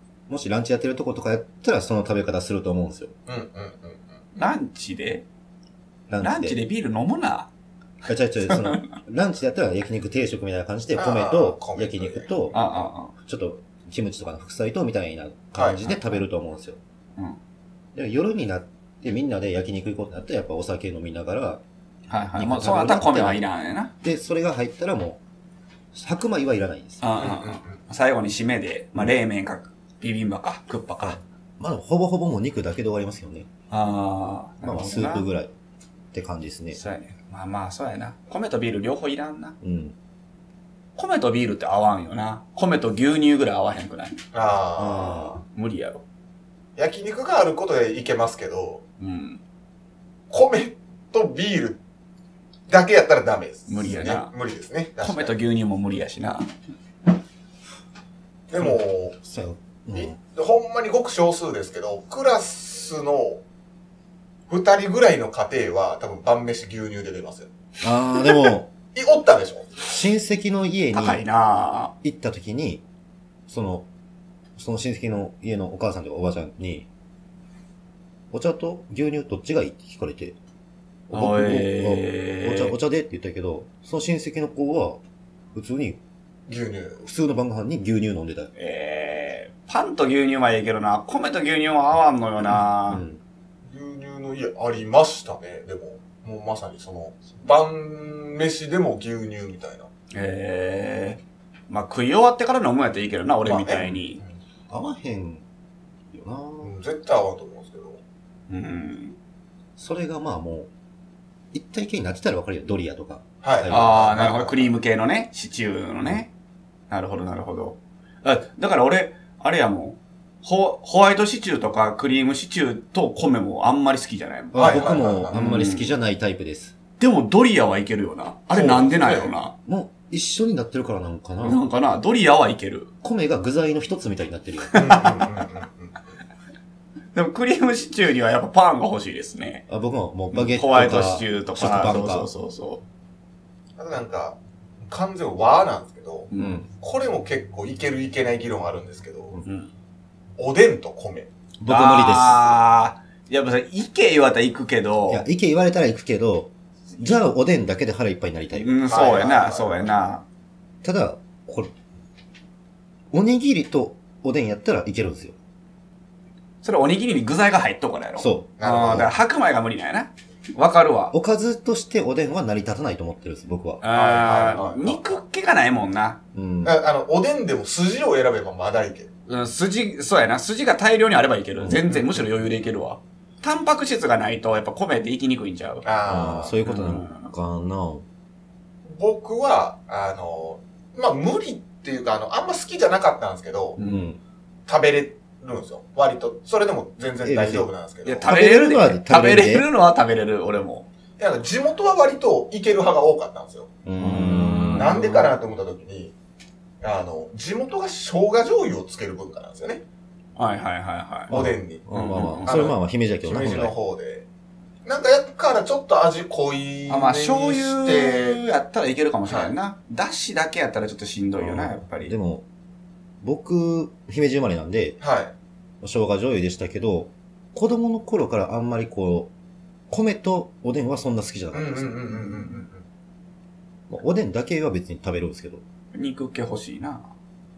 もしランチやってるとことかやったら、その食べ方すると思うんですよ。うんうんうんうん。ランチでランチで。ランチでビール飲むな。あ、違う違う、その、ランチだったら焼肉定食みたいな感じで、あ米ーと米と焼肉とあ、あ、あちょっとキムチとかの副菜とみたいな感じで食べると思うんですよ。はいはいで夜になってみんなで焼肉行こうってなったら、やっぱお酒飲みながら、あ。はいはい。肉まあ、そうなったら米はいらんやな。で、それが入ったらもう、白米はいらないんですよ。うああんうんうんああ。最後に締めで、まあ、冷麺か、ビビンバか、クッパか。まあ、ほぼほぼもう肉だけで終わりますよね。ああ。まあまあ、スープぐらいって感じですね。そうやね。まあまあ、そうやな。米とビール両方いらんな。うん。米とビールって合わんよな。米と牛乳ぐらい合わへんくないああ。無理やろ。焼肉があることでいけますけど、うん。米とビールだけやったらダメです、ね。無理やな無理ですね。確か米にと牛乳も無理やしな。でも、そう。ういん。ほんまにごく少数ですけど、クラスの二人ぐらいの家庭は多分晩飯牛乳で出ますよ。ああ、でも、 い、おったでしょ親戚の家に高いな行った時に、その、その親戚の家のお母さんとかおばあちゃんに、お茶と牛乳どっちがいいって聞かれて、僕おいおお茶、お茶でって言ったけど、その親戚の子は、普通に、牛乳。普通の晩ご飯に牛乳飲んでたよ。えー、パンと牛乳はいいけどな、米と牛乳は合わんのよな、う牛ん。乳の家ありましたね。でも、もうまさにその、晩飯でも牛乳みたいな。えー、まあ食い終わってから飲むんやったらいいけどな、俺みたいに。まあね合わへんよな、うんうん絶対合わんと思うんですけど。うん。それがまあもう、一体系になってたらわかるよ。ドリアとか。はい。ああ、なるほど。クリーム。ム系のね、シチューのね。なるほど、なるほど。あだから俺、あれやもん。ホホワイトシチューとかクリームシチューと米もあんまり好きじゃないもん。はい僕はいはいはいもあんまり好きじゃないタイプです。でもドリアはいけるよな。あれなんでなんやろな。もう一緒になってるからなんかな。なんかな、ドリアはいける。米が具材の一つみたいになってるよ。うんうんうんうんうんでもクリームシチューにはやっぱパンが欲しいですね。あ僕ももうバゲットホかワイトシチューと食か。パそンうか。そうそうそあとなんか、完全和なんですけど、う。うん。これも結構いけるいけない議論あるんですけど、うん、おでんと米。僕無理です。ああ。やっぱさ、意見言われたら行くけどい。や、意見言われたら行くけど、じゃあおでんだけで腹いっぱいになりたい。うん、そうやな、そうやな。ただ、これ、おにぎりとおでんやったらいけるんですよ。それおにぎりに具材が入っとくからやろ。う。そう。なるほあどあ、だから白米が無理なんやな。わかるわ。おかずとしておでんは成り立たないと思ってるんです、僕は。はいはいあはいあ、肉気がないもんな。うん。ああの、おでんでも筋を選べばまだいける。うん、筋、そうやな。筋が大量にあればいけうる。ん全然、むしろ余裕でいけるわ。タンパク質がないと、やっぱ米って生きにくいんちゃう。ああーあそういうことなのかな。僕は、あの、まあ、無理っていうか、あの、あんま好きじゃなかったんですけど、ううんん。食べれるんですよ。割と。それでも全然大丈夫なんですけいど。や、い食べれるで食食べべれれるるのは食べれる、俺も。や地元は割といける派が多かったんですよ。ううんん。なんでかなと思った時に、あの、地元が生姜醤油をつける文化なんですよね。はいはいはいはい。おでんに。まあまうあんまあ、それまあまあ、姫路だけどな、姫路の本方で。なんかやっからちょっと味濃いめにして。あまあ、醤油やったらいけるかもしれないな。だしだけやったらちょっとしんどいよな、うんやっぱ来り。でも、僕、姫路生まれなんで、はい。生姜醤油でしたけど、子供の頃からあんまりこう、米とおでんはそんな好きじゃなうかんっうたんでうす。んうんうんうん。まあおでんだけは別に食べるんですけど。肉気欲しいな。